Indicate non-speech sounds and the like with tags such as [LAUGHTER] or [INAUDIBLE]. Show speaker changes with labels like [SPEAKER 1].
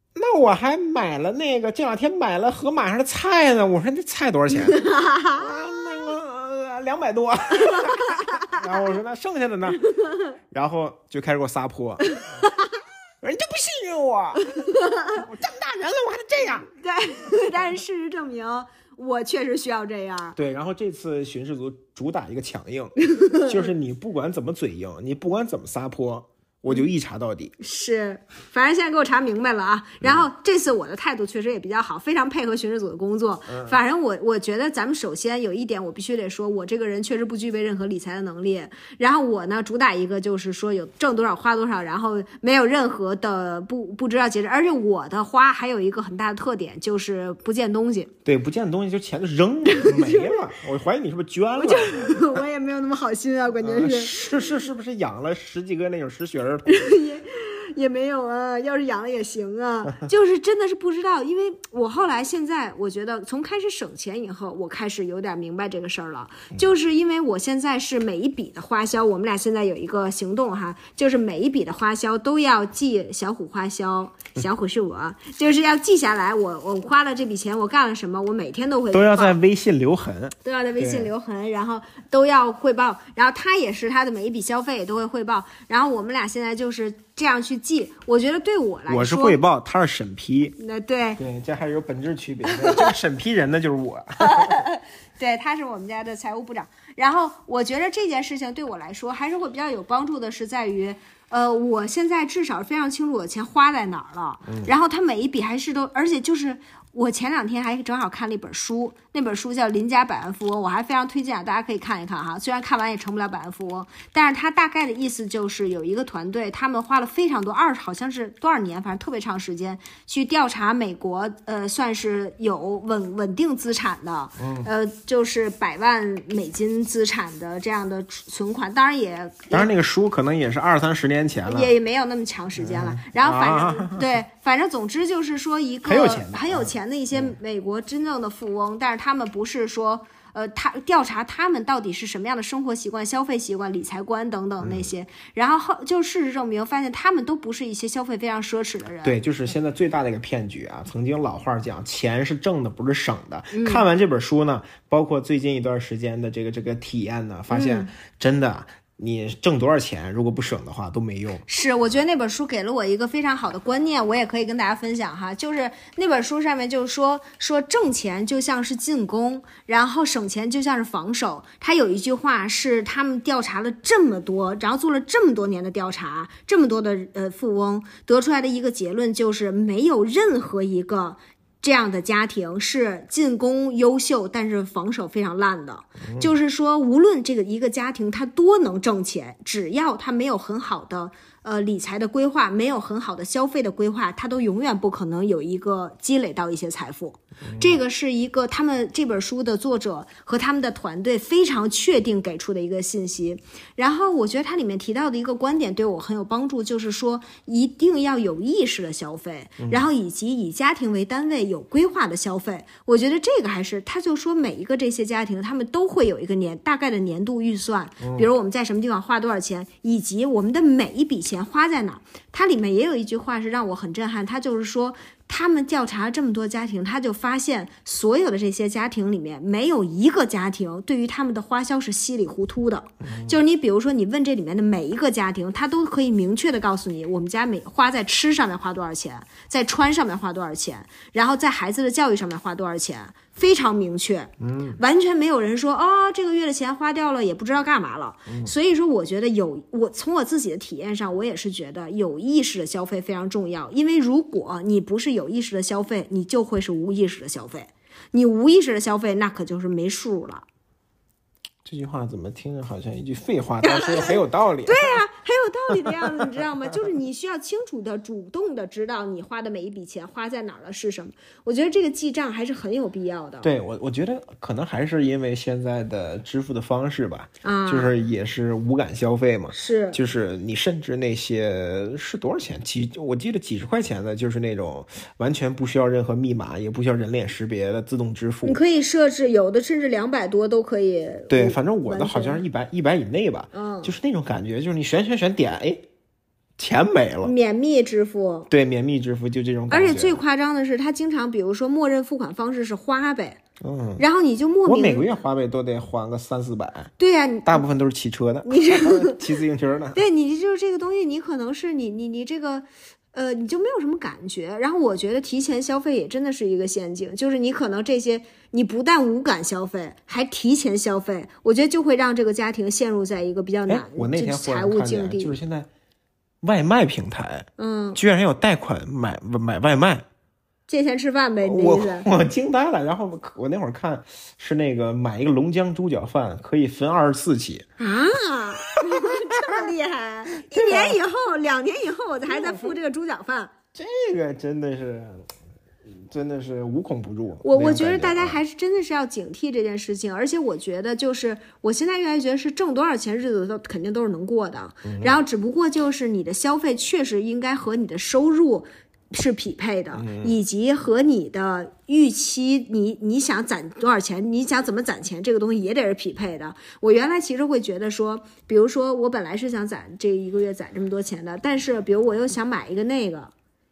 [SPEAKER 1] 那我还买了那个这两天买了河马上的菜呢。我说那菜多少钱？啊，那
[SPEAKER 2] [LAUGHS]
[SPEAKER 1] 个两百多。然后我说那剩下的呢？然后就开始给我撒
[SPEAKER 2] [LAUGHS]
[SPEAKER 1] 泼。人家不信任我，我这么大人了，我还得这样。
[SPEAKER 2] 对，但 [LAUGHS] 是事实证明，我确实需要这样。
[SPEAKER 1] 对，然后这次巡视组主打一个强
[SPEAKER 2] [LAUGHS]
[SPEAKER 1] 硬，就是你不管怎么嘴硬，你不管怎么撒泼，我就一查到底。
[SPEAKER 2] 嗯是，反正现在给我查明白了啊。然后这次我的态度确实也比较好，非常配合巡视组的工作。反正我我觉得咱们首先有一点我必须得说，我这个人确实不具备任何理财的能力。然后我呢主打一个就是说有挣多少花多少，然后没有任何的不不知道节制。而且我的花还有一个很大的特点就是不见东西，
[SPEAKER 1] 对，不见的东西就钱就扔了，就没了。我怀疑你是不是捐了？
[SPEAKER 2] [LAUGHS] 我也没有那么好心啊，关键
[SPEAKER 1] 啊
[SPEAKER 2] 是。
[SPEAKER 1] 是是是不是养了十几个那种拾雪儿
[SPEAKER 2] [LAUGHS]
[SPEAKER 1] 童？
[SPEAKER 2] 也没有啊，要是养了也行
[SPEAKER 1] [LAUGHS]
[SPEAKER 2] 啊，就是真的是不知道，因为我后来现在我觉得从开始省钱以后，我开始有点明白这个事儿了，就是因为我现在是每一笔的花销，我们俩现在有一个行动哈，就是每一笔的花销都要记小虎花
[SPEAKER 1] [LAUGHS]
[SPEAKER 2] 销，小虎是我，就是要记下来我我花了这笔钱，我干了什么，我每天都会
[SPEAKER 1] 都要
[SPEAKER 2] 报
[SPEAKER 1] 在微信留痕。
[SPEAKER 2] 都要在微信
[SPEAKER 1] 对
[SPEAKER 2] 留痕，然后都要汇报，然后他也是他的每一笔消费也都会汇报，然后我们俩现在就是这样去记，我觉得对我来说，
[SPEAKER 1] 我是汇报，他是审批。
[SPEAKER 2] 那对
[SPEAKER 1] 对，这还是有本质区别的。这个审批人呢，就是我。
[SPEAKER 2] 对，他是我们家的财务部长，然后我觉得这件事情对我来说还是会比较有帮助的，是在于。呃，我现在至少非常清楚我的钱花在哪儿了，
[SPEAKER 1] 嗯
[SPEAKER 2] 然后他每一笔还是都，而且就是我前两天还正好看了一本书，那本书叫《邻家百万富翁》，我还非常推荐啊大家可以看一看哈。虽然看完也成不了百万富翁，但是它大概的意思就是有一个团队，他们花了非常多二好像是多少年，反正特别长时间去调查美国呃算是有稳稳定资产的，呃就是百万美金资产的这样的存款，当然也
[SPEAKER 1] 当然，那个书可能也是二三十年前了。
[SPEAKER 2] [LAUGHS]
[SPEAKER 1] 嗯啊
[SPEAKER 2] 也也没有那么长时间了。然后反正、对，反正总之就是说一个
[SPEAKER 1] 很有钱的嗯
[SPEAKER 2] 很有钱的一些美国真正的富翁，但是他们不是说。呃，他调查他们到底是什么样的生活习惯、消费习惯、理财观等等
[SPEAKER 1] 嗯
[SPEAKER 2] 那些，然后后就事实证明，发现他们都不是一些消费非常奢侈的人。
[SPEAKER 1] 对，就是现在最大的一个骗局啊！曾经老话讲，钱是挣的，不是省的。看完这本书呢，包括最近一段时间的这个这个体验呢，发现真的，啊你挣多少钱，如果不省的话都没用。
[SPEAKER 2] 是，我觉得那本书给了我一个非常好的观念，我也可以跟大家分享哈。就是那本书上面就是说，说挣钱就像是进攻，然后省钱就像是防守。他有一句话是他们调查了这么多，然后做了这么多年的调查，这么多的呃富翁得出来的一个结论就是，没有任何一个这样的家庭是进攻优秀，但是防守非常烂的。就是说，无论这个一个家庭他多能挣钱，只要他没有很好的呃理财的规划，没有很好的消费的规划，他都永远不可能有一个积累到一些财富。这个是一个他们这本书的作者和他们的团队非常确定给出的一个信息。然后我觉得它里面提到的一个观点对我很有帮助，就是说一定要有意识的消费，然后以及以家庭为单位有规划的消费。我觉得这个还是他就说每一个这些家庭他们都会有一个年大概的年度预算，比如我们在什么地方花多少钱，以及我们的每一笔钱花在哪儿。它里面也有一句话是让我很震撼，它就是说。他们调查了这么多家庭，他就发现所有的这些家庭里面，没有一个家庭对于他们的花销是稀里糊涂的。就是你比如说，你问这里面的每一个家庭，他都可以明确的告诉你，我们家每花在吃上面花多少钱，在穿上面花多少钱，然后在孩子的教育上面花多少钱，非常明确。嗯，完全没有人说哦，这个月的钱花掉了，也不知道干嘛了。所以说，我觉得有我从我自己的体验上，我也是觉得有意识的消费非常重要，因为如果你不是有意识的消费，你就会是无意识的消费。你无意识的消费，那可就是没数了。
[SPEAKER 1] 这句话怎么听着好像一句废 [LAUGHS] 话，但是又很有道理。对
[SPEAKER 2] 啊，很有道理的样子，你知道吗？就是你需要清楚的、主动的知道你花的每一笔钱花在哪儿了是什么。我觉得这个记账还是很有必要的。
[SPEAKER 1] 对我，我觉得可能还是因为现在的支付的方式吧，
[SPEAKER 2] 啊
[SPEAKER 1] 就是也是无感消费嘛，
[SPEAKER 2] 是
[SPEAKER 1] 就是你甚至那些是多少钱几，我记得几十块钱的，就是那种完全不需要任何密码，也不需要人脸识别的自动支付
[SPEAKER 2] 你。可以设置有的甚至两百多都可以。
[SPEAKER 1] 对，反正我
[SPEAKER 2] 完
[SPEAKER 1] 的好
[SPEAKER 2] 全
[SPEAKER 1] 像是一百一百以内吧，
[SPEAKER 2] 嗯，
[SPEAKER 1] 就是那种感觉，就是你选选选点，哎，钱没了。
[SPEAKER 2] 免密支付。
[SPEAKER 1] 对，免密支付就这种感
[SPEAKER 2] 而
[SPEAKER 1] 觉。
[SPEAKER 2] 且最夸张的是，他经常比如说默认付款方式是花呗，
[SPEAKER 1] 嗯，
[SPEAKER 2] 然后你就莫
[SPEAKER 1] 我每个
[SPEAKER 2] 名
[SPEAKER 1] 月花呗都得还个三四百，
[SPEAKER 2] 对呀、
[SPEAKER 1] [LAUGHS]
[SPEAKER 2] 你
[SPEAKER 1] 大部分都是骑车
[SPEAKER 2] [LAUGHS]
[SPEAKER 1] 的，
[SPEAKER 2] 你这
[SPEAKER 1] 骑自行车的。
[SPEAKER 2] 对你就是这个东西，你可能是你你你这个。呃，你就没有什么感觉。然后我觉得提前消费也真的是一个陷阱，就是你可能这些，你不但无感消费，还提前消费，我觉得就会让这个家庭陷入在一个比较
[SPEAKER 1] 哎
[SPEAKER 2] 难，
[SPEAKER 1] 我那
[SPEAKER 2] 就
[SPEAKER 1] 天忽
[SPEAKER 2] 财
[SPEAKER 1] 然
[SPEAKER 2] 务
[SPEAKER 1] 看
[SPEAKER 2] 境
[SPEAKER 1] 见，啊
[SPEAKER 2] 地。
[SPEAKER 1] 就是现在外卖平台
[SPEAKER 2] 嗯，
[SPEAKER 1] 居然有贷款买买外卖，
[SPEAKER 2] 借钱吃饭呗，你的
[SPEAKER 1] 我
[SPEAKER 2] 意思？
[SPEAKER 1] 我惊呆了。然后我我那会儿看是那个买一个龙江猪脚饭可以分二十四期，
[SPEAKER 2] 啊，这么厉害！一年以后、两年以后，我还在付这个猪脚饭。
[SPEAKER 1] 这个真的是真的是无孔不入。
[SPEAKER 2] 我
[SPEAKER 1] 那
[SPEAKER 2] 我
[SPEAKER 1] 种
[SPEAKER 2] 觉得大
[SPEAKER 1] 感
[SPEAKER 2] 家
[SPEAKER 1] 啊
[SPEAKER 2] 还是真的是要警惕这件事情，而且我觉得就是我现在越来越觉得是挣多少钱日子都肯定都是能过的，
[SPEAKER 1] 嗯
[SPEAKER 2] 然后只不过就是你的消费确实应该和你的收入。是匹配的，
[SPEAKER 1] 嗯
[SPEAKER 2] 以及和你的预期，你你想攒多少钱，你想怎么攒钱，这个东西也得是匹配的。我原来其实会觉得说，比如说我本来是想攒这一个月攒这么多钱的，但是比如我又想买一个那个，